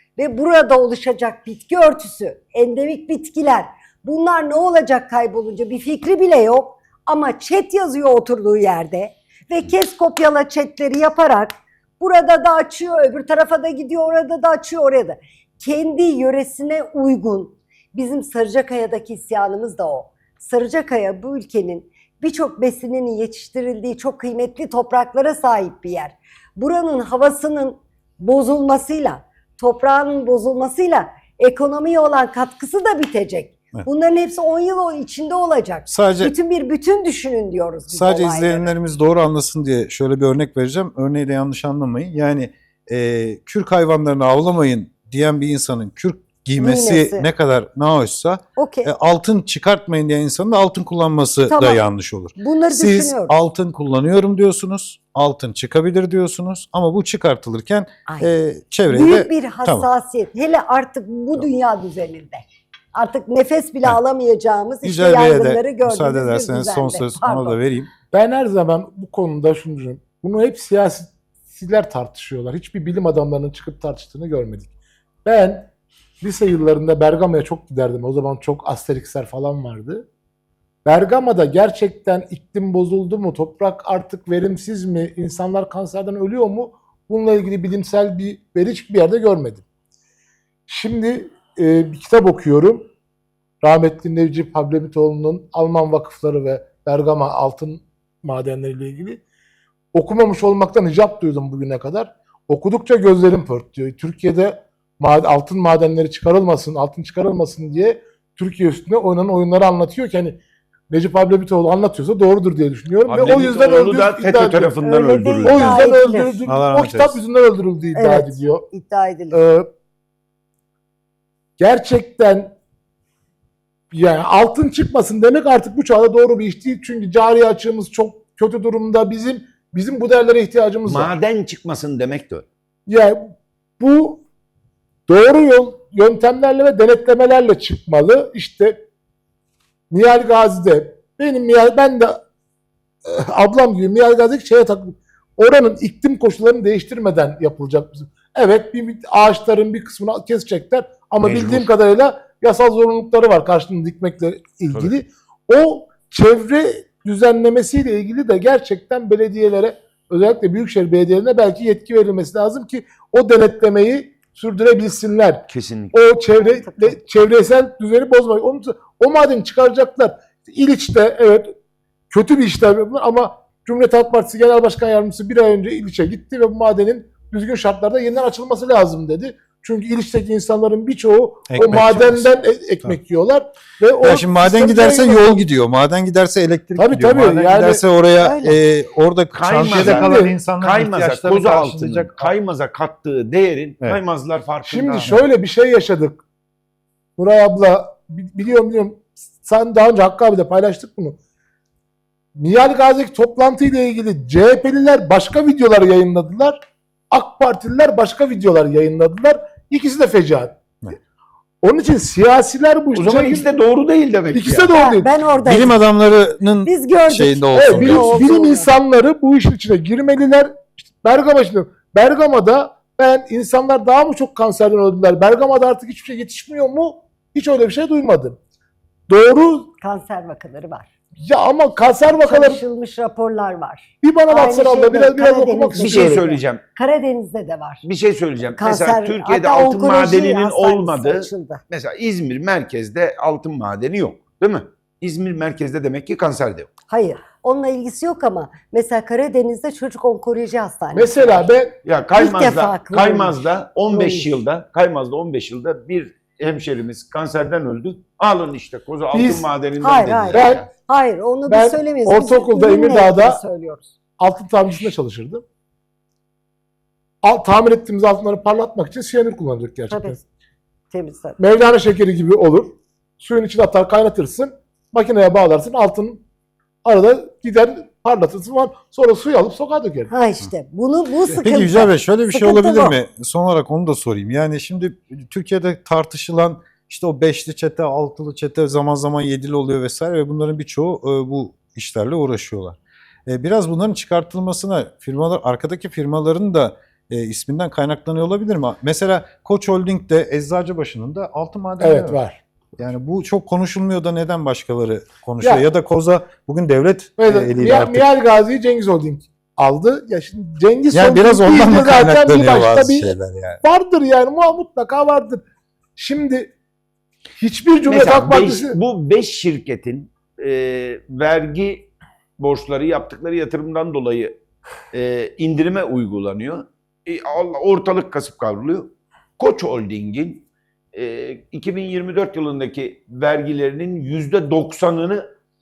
Ve burada oluşacak bitki örtüsü, endemik bitkiler, bunlar ne olacak kaybolunca bir fikri bile yok. Ama chat yazıyor oturduğu yerde ve kes kopyala chatleri yaparak burada da açıyor, öbür tarafa da gidiyor, orada da açıyor, oraya da. Kendi yöresine uygun. Bizim Sarıcakaya'daki isyanımız da o. Sarıcakaya bu ülkenin birçok besinin yetiştirildiği çok kıymetli topraklara sahip bir yer. Buranın havasının bozulmasıyla, toprağının bozulmasıyla ekonomiye olan katkısı da bitecek. Evet. Bunların hepsi 10 yıl içinde olacak. Sadece Bütün bir bütün düşünün diyoruz biz Sadece olayları. izleyenlerimiz doğru anlasın diye şöyle bir örnek vereceğim. Örneği de yanlış anlamayın. Yani e, kürk hayvanlarını avlamayın diyen bir insanın kürk giymesi, Giymesi. ne kadar nahoşsa Okey. e, altın çıkartmayın diyen insanın da altın kullanması da Tamam. yanlış olur. Bunları Siz altın kullanıyorum diyorsunuz, altın çıkabilir diyorsunuz ama bu çıkartılırken Aynen. e, çevreye Büyük bir hassasiyet. Hele artık bu dünya düzeninde. Artık nefes bile Evet. alamayacağımız işte Güzel Bey'e yangınları gördüğümüz müsaade ederseniz son söz ona Pardon. da vereyim. Ben her zaman bu konuda şunu düşünüyorum. Bunu hep siyasiler tartışıyorlar. Hiçbir bilim adamlarının çıkıp tartıştığını görmedik. Ben lise yıllarında Bergama'ya çok giderdim. O zaman çok Asterix'ler falan vardı. Bergama'da gerçekten iklim bozuldu mu? Toprak artık verimsiz mi? İnsanlar kanserden ölüyor mu? Bununla ilgili bilimsel bir veri hiçbir yerde görmedim. Şimdi e, bir kitap okuyorum. Rahmetli Necip Hablemitoğlu'nun Alman Vakıfları ve Bergama altın madenleriyle ilgili okumamış olmaktan hicap duydum bugüne kadar. Okudukça gözlerim pörtlüyor. Türkiye'de altın madenleri çıkarılmasın, altın çıkarılmasın diye Türkiye üstüne oynanan oyunları anlatıyor ki hani Necip Hablemitoğlu anlatıyorsa doğrudur diye düşünüyorum. Ve o yüzden Hablemitoğlu öldür, da iddia FETÖ tarafından öldürüldü. O yüzden öldürüldü. O kitap yüzünden öldürüldü iddia Evet. ediliyor. İddia edilir. Ee, gerçekten yani altın çıkmasın demek artık bu çağda doğru bir iş değil. Çünkü cari açığımız çok kötü durumda. Bizim bizim bu değerlere ihtiyacımız var. Maden çıkmasın demek de. Yani bu doğru yol yöntemlerle ve denetlemelerle çıkmalı. İşte Nihal Gazi'de benim Nihal ben de e, ablam gibi Nihal Gazi'deki şeye takıldım. Oranın iklim koşullarını değiştirmeden yapılacak bizim. Evet bir bir ağaçların bir kısmını kesecekler ama Mecbur. bildiğim kadarıyla yasal zorunlulukları var karşılığını dikmekle ilgili. O çevre düzenlemesiyle ilgili de gerçekten belediyelere özellikle büyükşehir belediyelerine belki yetki verilmesi lazım ki o denetlemeyi sürdürebilsinler. Kesinlikle. O çevre çevresel düzeni bozmayın. Onun için o madeni çıkaracaklar. İliç'te evet kötü bir yapılır ama Cumhuriyet Halk Partisi Genel Başkan Yardımcısı bir ay önce İliç'e gitti ve bu madenin düzgün şartlarda yeniden açılması lazım dedi. Çünkü İliç'teki insanların birçoğu o Ekmek madenden e- ekmek yiyorlar ve o Ya şimdi maden giderse yol gidiyor. Maden giderse elektrik Tabii, gidiyor. tabii, Maden yani- giderse oraya e, orada Kaymaz şantiyede abi. kalan insanların Kaymaza, ihtiyaçlarını kozu altının karşılayacak. kaymaza kattığı değerin Evet. kaymazlar farkında. Şimdi şöyle bir şey yaşadık. Nuray abla bi- biliyorum biliyorum sen daha önce Hakkı abi de paylaştık bunu. Nihal Gazi'deki toplantıyla ilgili CHP'liler başka videolar yayınladılar. AK Partililer başka videolar yayınladılar. İkisi de fecaat. Evet. Onun için siyasiler bu o işe zaman ikisi de doğru değil demek ki. ikisi de doğru değil. Ben oradayım. Bilim adamlarının Biz gördük. şeyinde Evet, olsun. bilim, Oldu, bilim oldu. insanları bu işin içine girmeliler. İşte Bergama şimdi Bergama'da ben insanlar daha mı çok kanserden öldüler? Bergama'da artık hiçbir şey yetişmiyor mu? Hiç öyle bir şey duymadım. doğru Kanser vakaları var. Ya ama kanser vakaları Çalışılmış raporlar var. bir bana Aynı baksana abla biraz biraz Karadeniz'de okumak Bir istiyorum. şey Doğru. söyleyeceğim. Karadeniz'de de var. Bir şey söyleyeceğim. Kanser, mesela Türkiye'de hatta altın onkoloji madeninin hastanesi olmadığı açıldı. mesela İzmir merkezde altın madeni yok. Değil mi? İzmir merkezde demek ki kanser de yok. Hayır. Onunla ilgisi yok ama mesela Karadeniz'de çocuk onkoloji hastanesi. Mesela var. ben Ya defa Kaymaz'da, kırılmış. Kaymaz'da 15 Kırılmış. yılda, Kaymaz'da 15 yılda bir hemşerimiz kanserden öldü. Alın işte koza altın Biz- madeninden Hayır, dediler hayır. Ben- ya. Hayır onu Ben biz söylemiyoruz. Biz ortaokulda ürünle Emirdağ'da- ilgili söylüyoruz. altın tamircisinde çalışırdım. Al, tamir ettiğimiz altınları parlatmak için siyanür kullanıyorduk gerçekten. Tabii. Temizler. Mevlana şekeri gibi olur. Suyun içine atar kaynatırsın. Makineye bağlarsın. Altın arada gider parlatırsın falan. Sonra suyu alıp sokağa dökerim. Ha işte bunu bu sıkıntı. Peki Yücel Bey şöyle bir şey Sıkıntı olabilir bu. mi? Son olarak onu da sorayım. Yani şimdi Türkiye'de tartışılan işte o beşli çete, altılı çete zaman zaman yedili oluyor vesaire ve bunların birçoğu e, bu işlerle uğraşıyorlar. E, biraz bunların çıkartılmasına firmalar, arkadaki firmaların da e, isminden kaynaklanıyor olabilir mi? Mesela Koç Holding'de Eczacıbaşı'nın da altın madeni Evet var. Yani bu çok konuşulmuyor da neden başkaları konuşuyor? Ya- Ya, da Koza bugün devlet e, Böyle eliyle Mihal, artık. Mihal Gazi'yi Cengiz Holding aldı. Ya şimdi Cengiz Yani Holding biraz ondan mı kaynaklanıyor başta bazı bir şeyler yani? vardır yani mu- mutlaka vardır. Şimdi hiçbir Cumhuriyet Mesela Halk beş- Partisi bu 5 şirketin e, vergi borçları yaptıkları yatırımdan dolayı e, indirime uygulanıyor. E, Allah- ortalık kasıp kavruluyor. Koç Holding'in e, 2024 yılındaki vergilerinin %90'ını